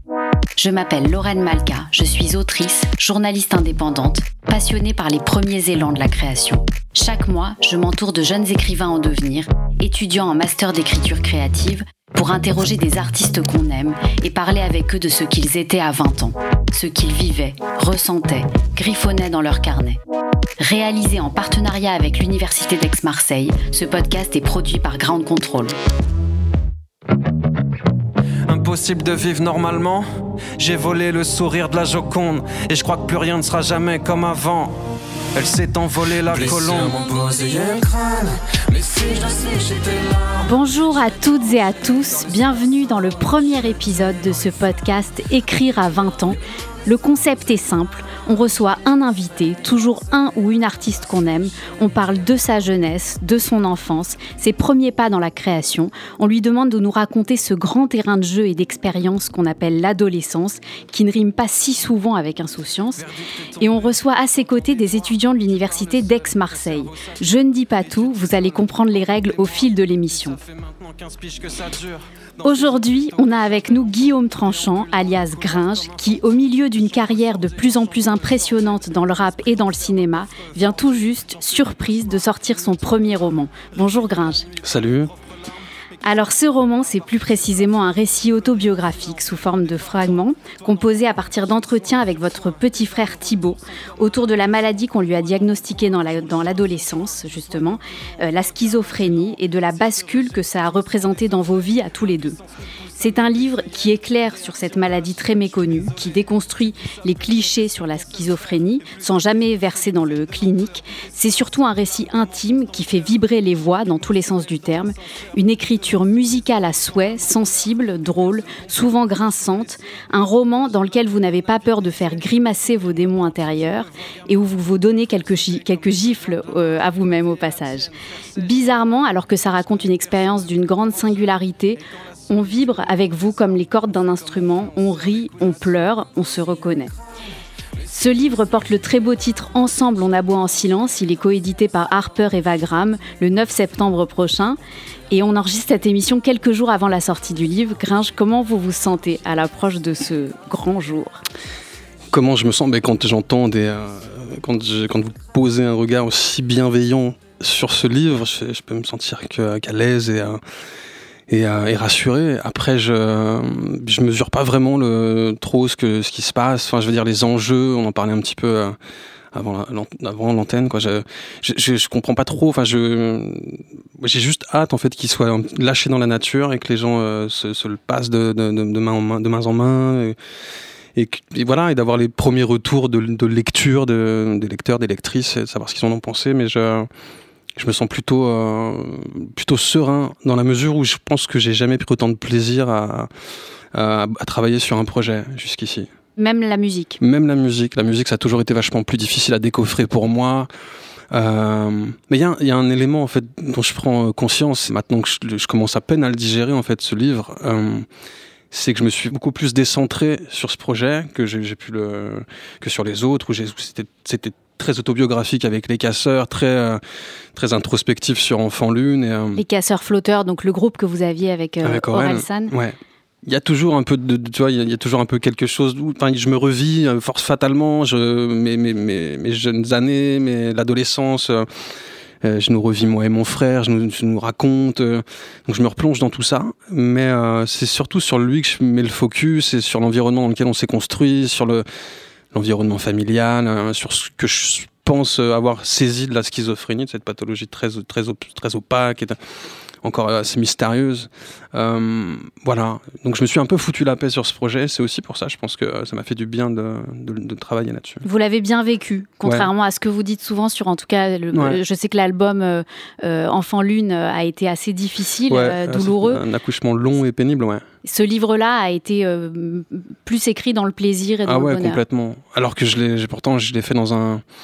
Je m'appelle Lorraine Malka, je suis autrice, journaliste indépendante, passionnée par les premiers élans de la création. Chaque mois, je m'entoure de jeunes écrivains en devenir, étudiants en master d'écriture créative, pour interroger des artistes qu'on aime et parler avec eux de ce qu'ils étaient à 20 ans, ce qu'ils vivaient, ressentaient, griffonnaient dans leur carnet. Réalisé en partenariat avec l'Université d'Aix-Marseille, ce podcast est produit par Ground Control. Impossible de vivre normalement. J'ai volé le sourire de la Joconde et je crois que plus rien ne sera jamais comme avant. Elle s'est envolée la colombe. Bonjour à toutes et à tous, bienvenue dans le premier épisode de ce podcast Écrire à 20 ans. Le concept est simple, on reçoit un invité, toujours un ou une artiste qu'on aime, on parle de sa jeunesse, de son enfance, ses premiers pas dans la création, on lui demande de nous raconter ce grand terrain de jeu et d'expérience qu'on appelle l'adolescence, qui ne rime pas si souvent avec insouciance, et on reçoit à ses côtés des étudiants de l'université d'Aix-Marseille. Je ne dis pas tout, vous allez comprendre les règles au fil de l'émission. Aujourd'hui, on a avec nous Guillaume Tranchant, alias Gringe, qui, au milieu d'une carrière de plus en plus impressionnante dans le rap et dans le cinéma, vient tout juste, surprise, de sortir son premier roman. Bonjour Gringe. Salut. Alors ce roman, c'est plus précisément un récit autobiographique sous forme de fragments, composé à partir d'entretiens avec votre petit frère Thibaut, autour de la maladie qu'on lui a diagnostiquée dans l'adolescence, justement, euh, la schizophrénie, et de la bascule que ça a représenté dans vos vies à tous les deux. C'est un livre qui éclaire sur cette maladie très méconnue, qui déconstruit les clichés sur la schizophrénie sans jamais verser dans le clinique. C'est surtout un récit intime qui fait vibrer les voix dans tous les sens du terme. Une écriture musicale à souhait, sensible, drôle, souvent grinçante. Un roman dans lequel vous n'avez pas peur de faire grimacer vos démons intérieurs et où vous vous donnez quelques, gifles euh, à vous-même au passage. Bizarrement, alors que ça raconte une expérience d'une grande singularité, on vibre avec vous comme les cordes d'un instrument, on rit, on pleure, on se reconnaît. Ce livre porte le très beau titre Ensemble on aboie en silence. Il est coédité par Harper et Vagram le 9 septembre prochain. Et on enregistre cette émission quelques jours avant la sortie du livre. Gringe, comment vous vous sentez à l'approche de ce grand jour? Comment je me sens? Ben, Quand j'entends des. Euh, quand, quand, vous posez un regard aussi bienveillant sur ce livre, je, peux me sentir qu'à l'aise et. Euh, et, euh, rassuré. Après, je je mesure pas vraiment le, trop ce que ce qui se passe. Enfin, je veux dire les enjeux. On en parlait un petit peu euh, avant l'antenne. Je, je, comprends pas trop. Enfin, je j'ai juste hâte en fait qu'il soit lâché dans la nature et que les gens euh, se, le passent de, de, de, main en main, de main en main. Et, voilà, et d'avoir les premiers retours de, de lecture de, des lecteurs, des lectrices, et de savoir ce qu'ils en ont pensé. Mais je, je me sens plutôt, euh, plutôt serein dans la mesure où je pense que j'ai jamais pris autant de plaisir à, à, travailler sur un projet jusqu'ici. Même la musique. Même la musique. La musique, ça a toujours été vachement plus difficile à décoffrer pour moi. Euh, mais il y, y, a un élément en fait dont je prends conscience maintenant que je, je commence à peine à le digérer en fait ce livre. Euh, c'est que je me suis beaucoup plus décentré sur ce projet que j'ai pu le que sur les autres où c'était très autobiographique avec les casseurs, très euh, très introspectif sur Enfant Lune. Et, euh, les casseurs flotteurs, donc le groupe que vous aviez avec, euh, avec Orelsan. Ouais. Il y a toujours un peu de, tu vois, il y, a toujours un peu quelque chose. enfin, je me revis force fatalement. Je, mes, mes, mes, mes jeunes années, mais l'adolescence. je nous revis moi et mon frère, je nous, je nous raconte, donc je me replonge dans tout ça. Mais c'est surtout sur lui que je mets le focus, et sur l'environnement dans lequel on s'est construit, sur le, l'environnement familial, hein, sur ce que je pense avoir saisi de la schizophrénie, de cette pathologie très, très, très opaque et encore assez mystérieuse. Euh, voilà, donc je me suis un peu foutu la paix sur ce projet. C'est aussi pour ça, je pense que ça m'a fait du bien de, de, travailler là-dessus. Vous l'avez bien vécu, contrairement à ce que vous dites souvent sur, en tout cas, je sais que l'album euh, euh, Enfant Lune a été assez difficile, douloureux. Un accouchement long et pénible, ouais. Ce livre-là a été plus écrit dans le plaisir et dans ah le ouais, complètement. Alors que je l'ai, pourtant, je l'ai fait dans un,